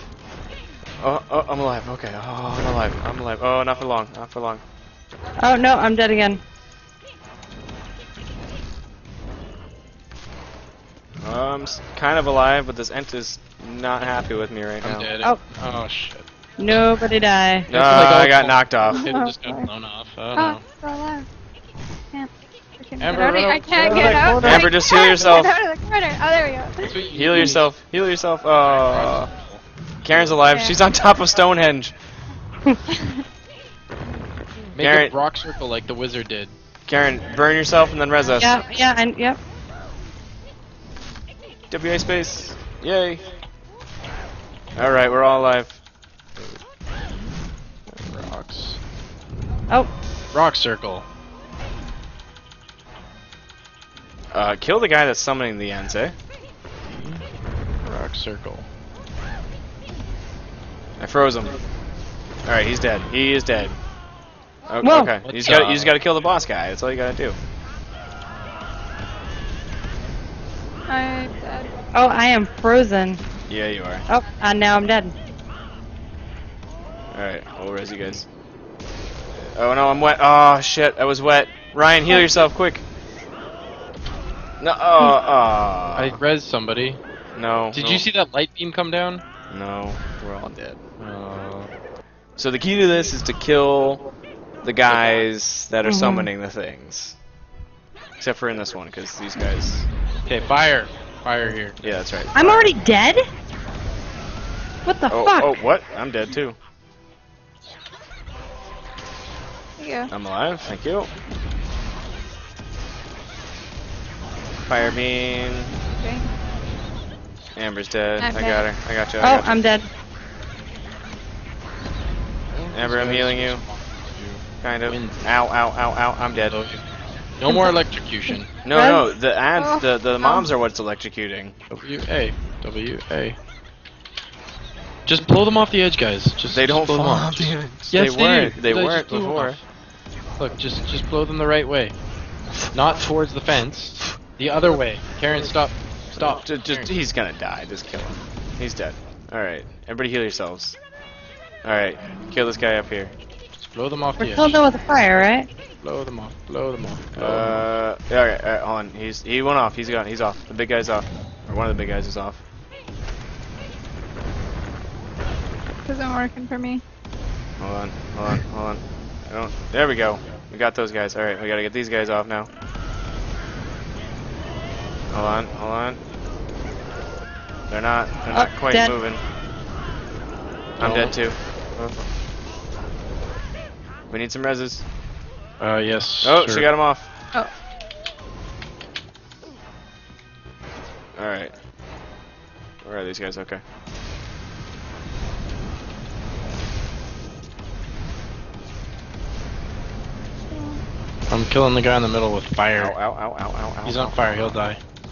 Oh, oh, I'm alive. Okay. Oh, I'm alive. I'm alive. Oh, not for long. Not for long. Oh no, I'm dead again. I'm kind of alive, but this ent is not happy with me right I'm now. dead. Oh. Oh shit. Nobody die. No, That's like I got knocked off. It just got oh. blown off. Oh, oh, no. still alive. Can't freaking get Amber, out. of- run I can't get out out. of the I corner. Amber, just heal yourself. Out of the. Oh, there we go. That's what you Heal yourself. Heal yourself. Oh. Karen's alive. Yeah. She's on top of Stonehenge. Make Garrett. a rock circle like the wizard did. Karen, burn yourself and then res us. Yeah, yeah, and yep. WA space. Yay. Alright, we're all alive. Rocks. Oh, Rock circle. Uh, kill the guy that's summoning the ents, eh? Rock circle. I froze him. Alright, he's dead. He is dead. Okay, Whoa. okay. What's He's got, up? you just gotta kill the boss guy. That's all you gotta do. I'm dead. Oh, I am frozen. Yeah, you are. Oh, and now I'm dead. Alright, we'll res you guys. Oh no, I'm wet. Oh shit, I was wet. Ryan, heal yourself, quick. No, oh, I oh. res somebody. No. Did no, you see that light beam come down? No, we're all dead. Uh, So the key to this is to kill the guys that are Mhm. summoning the things. Except for in this one, because these guys. Okay, fire. Fire here. Yeah, that's right. I'm already dead? What the Oh, fuck? oh, what? I'm dead too. Yeah. I'm alive. Thank you. Fire beam. Okay. Amber's dead. I'm I dead. got her. I got you. I Oh, got you. I'm dead. Amber, I'm healing you. Kind of. Wind. Ow, ow, ow, ow. I'm dead. No more electrocution. No, no. The ads, Oh. the the mobs oh. are what's electrocuting. W A W A. Just blow them off the edge, guys. Just They don't blow them fall off. off the edge. Yes, They weren't. do. They weren't before. Look, just just blow them the right way, not towards the fence. The other way. Karen, stop. Stop. Just, just, Karen. he's gonna die. Just kill him. He's dead. All right. Everybody, heal yourselves. All right. Kill this guy up here. Just blow them off We're the still edge. done with the fire, right? Blow them off. Blow them off. Blow them off. Uh. All right. All right. Hold on. He's he went off. He's gone. He's off. The big guy's off. Or one of the big guys is off. This isn't working for me. Hold on. Hold on. Hold on. I don't. There we go. We got those guys. All right. We gotta get these guys off now. Hold on. Hold on. They're not. They're not Oh, quite dead. moving. I'm No. dead too. We need some reses. Uh, yes. Oh, sure. she got him off. Oh. Alright. Where are these guys? Okay. I'm killing the guy in the middle with fire. ow, ow, ow, ow, ow. He's ow. on fire. He'll die.